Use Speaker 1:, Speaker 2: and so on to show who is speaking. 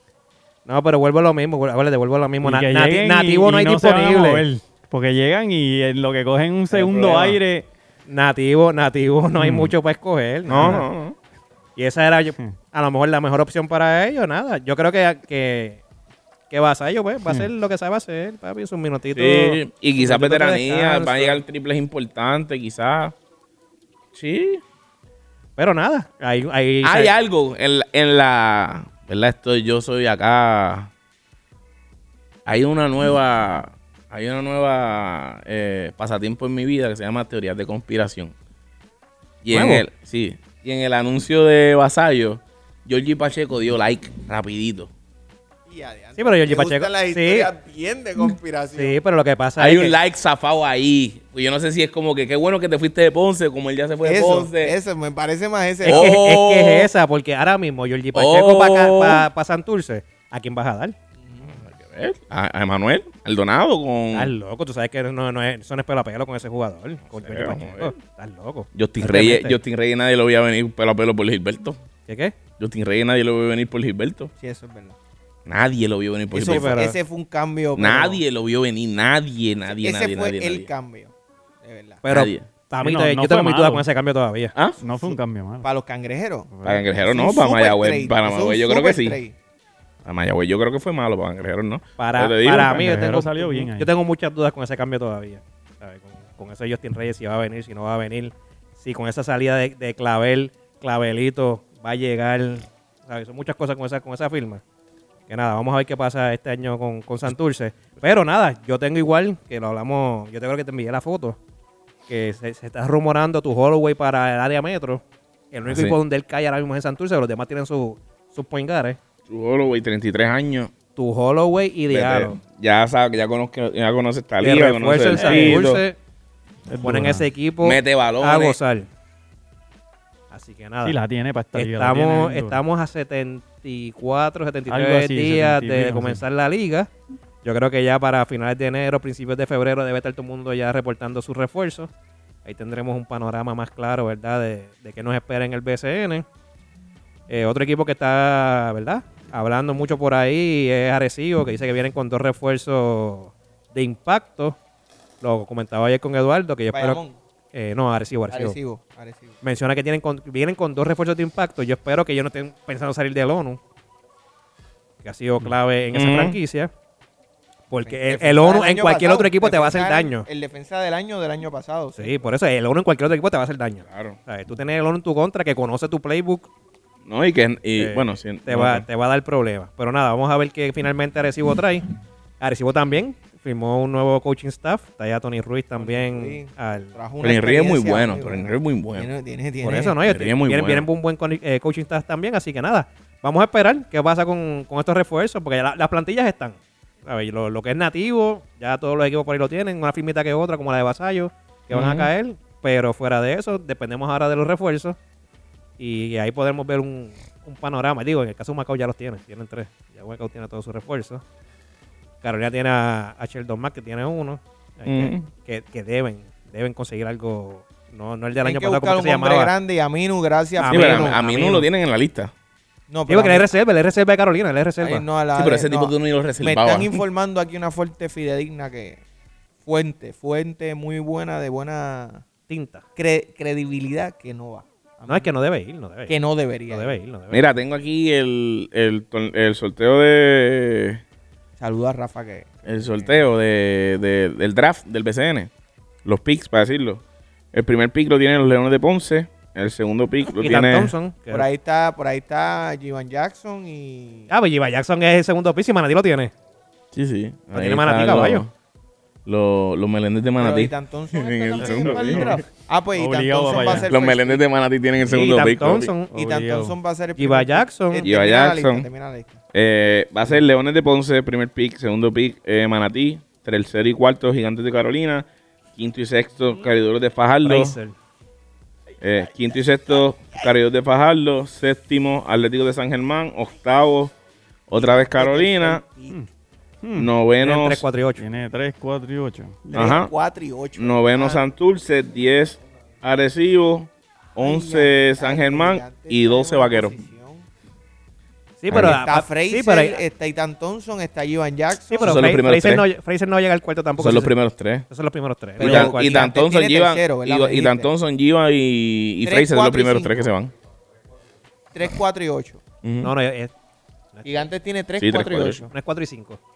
Speaker 1: No, pero vuelvo a lo mismo. vuelvo- Acuérdate, vuelvo a lo
Speaker 2: Y
Speaker 1: mismo. Na-
Speaker 2: que
Speaker 1: nati-
Speaker 2: lleguen y-
Speaker 1: nativo
Speaker 2: y
Speaker 1: no hay
Speaker 2: se van a
Speaker 1: disponible.
Speaker 2: mover, porque llegan y en lo que cogen un segundo
Speaker 3: problema.
Speaker 2: aire.
Speaker 1: Nativo, nativo, no hay mucho para escoger. nada.
Speaker 3: no.
Speaker 1: Y esa era yo- a lo mejor la mejor opción para ellos, nada. Yo creo que, que, que Vasallo, pues, va a hacer lo que sabe hacer, papi, sus minutitos.
Speaker 3: Sí, y quizás
Speaker 1: minutitos de
Speaker 3: veteranía, van
Speaker 1: descanso.
Speaker 3: a llegar triples importantes, quizás. Sí.
Speaker 1: Pero nada, ahí, ahí
Speaker 3: Hay algo en, la- en la. ¿Verdad? Estoy, yo soy acá. Hay una nueva. Hay una nueva eh, pasatiempo en mi vida que se llama teorías de conspiración. Y en
Speaker 1: ¿Nuevo?
Speaker 3: el. Sí. Y en el anuncio de Vasallo, Georgie Pacheco dio like rapidito.
Speaker 1: Sí, pero Georgie
Speaker 4: Me gustan
Speaker 1: Pacheco-
Speaker 4: las
Speaker 1: sí.
Speaker 4: historias bien de conspiración.
Speaker 1: Sí, pero lo que pasa
Speaker 3: Hay
Speaker 1: es
Speaker 3: un
Speaker 1: que-
Speaker 3: like zafado ahí. Yo no sé si es como que qué bueno que te fuiste de Ponce, como él ya se fue de
Speaker 4: Eso,
Speaker 3: Ponce.
Speaker 4: eso, me parece más ese.
Speaker 1: es, que, es
Speaker 3: Oh.
Speaker 1: que es esa, porque ahora mismo Georgie Pacheco
Speaker 3: Oh.
Speaker 1: para Santurce, ¿a quién vas a dar?
Speaker 3: ¿Eh? A, a Emanuel, al Donado con.
Speaker 2: Mm.
Speaker 1: Estás loco, tú sabes que no, no es, eso no es pelo a pelo con ese jugador, con Georgie
Speaker 3: vamos a
Speaker 1: Pacheco. Estás loco.
Speaker 3: Justin
Speaker 1: Realmente.
Speaker 3: Reyes, Justin Reyes nadie lo veía venir pelo a pelo por Gilberto.
Speaker 1: ¿Qué qué?
Speaker 3: Justin Reyes nadie lo vio venir por Gilberto.
Speaker 4: Sí, eso es verdad.
Speaker 3: Nadie lo vio venir por
Speaker 4: Eso
Speaker 3: Gilberto.
Speaker 4: fue-
Speaker 1: pero-
Speaker 4: Ese fue un cambio. pero-
Speaker 3: Nadie lo vio venir, nadie, nadie,
Speaker 4: Ese
Speaker 3: nadie,
Speaker 4: fue
Speaker 3: nadie.
Speaker 4: el
Speaker 3: nadie.
Speaker 4: cambio. De verdad.
Speaker 1: Pero
Speaker 3: Nadie.
Speaker 1: para mí
Speaker 2: No,
Speaker 1: te-
Speaker 2: no
Speaker 1: yo
Speaker 2: fue
Speaker 1: tengo mis dudas
Speaker 2: malo.
Speaker 1: con ese cambio todavía.
Speaker 3: ¿Ah?
Speaker 2: No fue un cambio malo.
Speaker 4: Para los cangrejeros.
Speaker 3: Para Cangrejero
Speaker 4: Es
Speaker 3: no,
Speaker 4: un
Speaker 3: para
Speaker 4: super
Speaker 3: Mayagüez,
Speaker 4: trade,
Speaker 3: para
Speaker 4: es un
Speaker 3: Mayagüez yo creo que
Speaker 4: super
Speaker 3: sí.
Speaker 4: trade.
Speaker 3: Para Mayagüez yo creo que fue malo, para Cangrejero no.
Speaker 1: Para,
Speaker 3: Yo te digo,
Speaker 1: para mí, yo
Speaker 2: Cangrejero
Speaker 1: tengo,
Speaker 2: salió bien ahí.
Speaker 1: yo tengo muchas dudas con ese cambio todavía. ¿Sabe? Con, con ese Justin Reyes, si va a venir, si no va a venir. Si con esa salida de, de Clavel, Clavelito, va a llegar. ¿sabe? Son muchas cosas con esa, con esa firma. Que nada, vamos a ver qué pasa este año con, con Santurce. Pero nada, yo tengo igual, que lo hablamos, yo tengo que te envié la foto, que se, se está rumorando tu Holloway para el área metro. El único
Speaker 3: Ah, Sí.
Speaker 1: equipo donde él cae ahora mismo es en Santurce, pero los demás tienen su- sus poingares.
Speaker 3: Drew Holloway, 33 años.
Speaker 1: Tu Holloway y
Speaker 3: Vete.
Speaker 1: Diallo.
Speaker 3: Ya sabe, ya conozco, ya conoce esta
Speaker 1: Le
Speaker 3: liga,
Speaker 1: refuerza
Speaker 3: conoce
Speaker 1: el
Speaker 3: el
Speaker 1: Santurce,
Speaker 3: tiro,
Speaker 1: ponen
Speaker 2: dura.
Speaker 1: ese equipo
Speaker 3: mete
Speaker 1: a
Speaker 3: balones.
Speaker 1: gozar. Así que nada.
Speaker 2: Sí, la tiene para esta liga, la tiene
Speaker 1: estamos,
Speaker 2: bien dura.
Speaker 1: estamos a 74, 73
Speaker 2: Algo así,
Speaker 1: días
Speaker 2: 70 y
Speaker 1: de
Speaker 2: pico,
Speaker 1: comenzar la liga. Yo creo que ya para finales de enero, principios de febrero, debe estar todo el mundo ya reportando sus refuerzos. Ahí tendremos un panorama más claro, ¿verdad? De, de qué nos espera en el BCN. Eh, otro equipo que está, ¿verdad? Hablando mucho por ahí es Arecibo, que dice que vienen con dos refuerzos de impacto. Lo comentaba ayer con Eduardo, que yo espero...
Speaker 4: Bayamón,
Speaker 1: Eh, no, Arecibo, Arecibo.
Speaker 4: Arecibo, Arecibo.
Speaker 1: Menciona que tienen con- vienen con dos refuerzos de impacto. Yo espero que ellos no estén pensando salir del ONU, que ha sido clave en esa
Speaker 3: Mm.
Speaker 1: franquicia. Porque el,
Speaker 4: Defensa
Speaker 1: el
Speaker 4: del
Speaker 1: ONU en
Speaker 4: año
Speaker 1: cualquier
Speaker 4: pasado,
Speaker 1: otro equipo te va a hacer
Speaker 4: defensa del-
Speaker 1: daño.
Speaker 4: El defensa del año del año pasado.
Speaker 1: Sí, por eso el ONU en cualquier otro equipo te va a hacer daño.
Speaker 3: Claro.
Speaker 1: ¿Sabes? Tú tienes el ONU en tu contra, que conoce tu playbook,
Speaker 3: No, y que y,
Speaker 1: Eh,
Speaker 3: bueno, sí,
Speaker 1: te,
Speaker 3: no,
Speaker 1: va,
Speaker 3: no.
Speaker 1: te va a dar problemas. Pero nada, vamos a ver qué finalmente Arecibo trae. Arecibo también firmó un nuevo coaching staff. Está ya Tony Ruiz también.
Speaker 4: Ruiz.
Speaker 1: al-
Speaker 4: Trajo una
Speaker 3: Tony Ríos es muy
Speaker 4: experiencia,
Speaker 3: bueno,
Speaker 4: amigo.
Speaker 3: Tony Ríos es muy bueno.
Speaker 4: Tiene- tiene- tiene-
Speaker 1: Por eso, ¿no? Ellos
Speaker 3: Sería muy
Speaker 1: vienen,
Speaker 3: bueno.
Speaker 1: vienen un buen co- eh, coaching staff también, así que nada. Vamos a esperar qué pasa con, con estos refuerzos, porque ya la- las plantillas están. A ver, lo, lo que es nativo, ya todos los equipos por ahí lo tienen, una firmita que otra, como la de Vasallo, que van a
Speaker 3: Ujú.
Speaker 1: caer. Pero fuera de eso, dependemos ahora de los refuerzos. Y ahí podemos ver un, un panorama. Digo, en el caso de Macao ya los tienen, tienen tres. Ya Macao tiene todos sus refuerzos. Carolina tiene a, a Sheldon Mack, que tiene uno. Eh,
Speaker 3: Ujú.
Speaker 1: que, que deben, deben conseguir algo. No, no el del
Speaker 4: Tienen
Speaker 1: año
Speaker 4: que
Speaker 1: pasado,
Speaker 4: buscar
Speaker 1: como
Speaker 4: un
Speaker 1: se
Speaker 4: hombre
Speaker 1: llamaba.
Speaker 4: grande y a Minu, gracias.
Speaker 1: Sí,
Speaker 3: Sí, pero
Speaker 1: Aminu,
Speaker 3: a, a mí no
Speaker 1: Aminu.
Speaker 3: lo tienen en la lista.
Speaker 4: No,
Speaker 1: Digo que la
Speaker 4: a mí-
Speaker 1: reserva, la reserva de Carolina, la reserva.
Speaker 4: eh, no, a la
Speaker 3: Sí, pero
Speaker 4: de-
Speaker 3: ese tipo
Speaker 4: no,
Speaker 3: tú ni lo
Speaker 4: Me
Speaker 3: reservabas.
Speaker 4: están informando aquí una fuente fidedigna que... Fuente, fuente muy buena, de buena
Speaker 1: tinta.
Speaker 4: cre- credibilidad que no va. A
Speaker 1: No,
Speaker 4: mí
Speaker 1: es que no debe ir, no debe ir.
Speaker 4: que no debería.
Speaker 1: no debe ir, no debe ir.
Speaker 3: Mira, tengo aquí el, el, tor- el sorteo de.
Speaker 4: Saluda a Rafa que...
Speaker 3: El sorteo de, de- del draft del BCN. Los picks, para decirlo. El primer pick lo tienen los Leones de Ponce. El segundo pick lo
Speaker 1: Y
Speaker 3: tiene.
Speaker 1: Thompson. que-
Speaker 4: Por ahí está, por ahí está Jivan Jackson y...
Speaker 1: Ah, pues Jiva Jackson es el segundo piso y Manatí lo tiene.
Speaker 3: Sí, sí.
Speaker 1: Lo
Speaker 3: Ahí
Speaker 1: tiene Manatí,
Speaker 3: están los-
Speaker 1: caballo.
Speaker 3: Los, los Meléndez de
Speaker 4: Pero
Speaker 3: Manatí.
Speaker 4: Ethan Thompson está
Speaker 3: En el
Speaker 4: también
Speaker 3: segundo
Speaker 4: para el
Speaker 3: pick.
Speaker 4: draft. Ah, pues Ethan
Speaker 2: Obligado
Speaker 4: Thompson
Speaker 2: para
Speaker 4: va a
Speaker 2: allá.
Speaker 4: ser
Speaker 3: Los
Speaker 4: first-
Speaker 3: Meléndez de Manatí tienen el segundo
Speaker 1: Ethan
Speaker 3: pick. papi.
Speaker 1: Thompson.
Speaker 4: Ethan Thompson va a ser el
Speaker 1: Jiva
Speaker 4: primer pick.
Speaker 1: Jackson.
Speaker 4: Eh,
Speaker 3: Jiva
Speaker 4: termina la lista,
Speaker 3: Jackson.
Speaker 4: termina la lista.
Speaker 3: Eh, va a ser Leones de Ponce, primer pick. Segundo pick, eh, Manatí. Tercero y cuarto, Gigantes de Carolina. Quinto y sexto, Caridores de Fajardo.
Speaker 1: Fraser.
Speaker 3: Eh, quinto y sexto, Carollos de Fajardo. Séptimo, Atlético de San Germán. Octavo, otra vez Carolina.
Speaker 4: Este,
Speaker 1: Mm.
Speaker 4: Hmm.
Speaker 3: Noveno,
Speaker 1: 3, 4 y 8.
Speaker 2: Tiene 3, 4 y 8.
Speaker 4: 3,
Speaker 3: Ajá.
Speaker 4: 4 y 8.
Speaker 3: noveno Santurce. Diez, Arecibo. Once, San Germán. Y doce, Vaqueros.
Speaker 1: Sí, pero,
Speaker 4: Está
Speaker 1: ah,
Speaker 4: Fraser,
Speaker 1: sí, pero,
Speaker 4: está Itan Thompson, está Ivan Jackson.
Speaker 1: sí, pero
Speaker 3: Son los
Speaker 1: Fra-
Speaker 3: primeros tres.
Speaker 1: Fraser, no, lle- Fraser no llega al cuarto tampoco.
Speaker 3: Son los
Speaker 1: Ese-
Speaker 3: primeros tres.
Speaker 1: Esos son los primeros tres.
Speaker 3: Y
Speaker 4: Pero-
Speaker 1: No llega al
Speaker 3: Dan-
Speaker 1: cuarto.
Speaker 3: y Dan
Speaker 4: Gigante
Speaker 3: Thompson
Speaker 4: tiene
Speaker 3: llevan.
Speaker 4: tercero, ¿verdad? Me
Speaker 3: Y, y Dan
Speaker 4: dijiste.
Speaker 3: Thompson, lleva y, y
Speaker 4: Tres,
Speaker 3: Fraser son los
Speaker 4: cuatro y
Speaker 3: primeros
Speaker 4: cinco.
Speaker 3: tres que se van.
Speaker 4: 3, 4 y 8.
Speaker 3: Ujú.
Speaker 1: No, no, es,
Speaker 4: Gigantes tiene 3,
Speaker 3: Sí, tres,
Speaker 4: 4 y
Speaker 3: cuatro y
Speaker 4: 8.
Speaker 1: no es 4 y 5.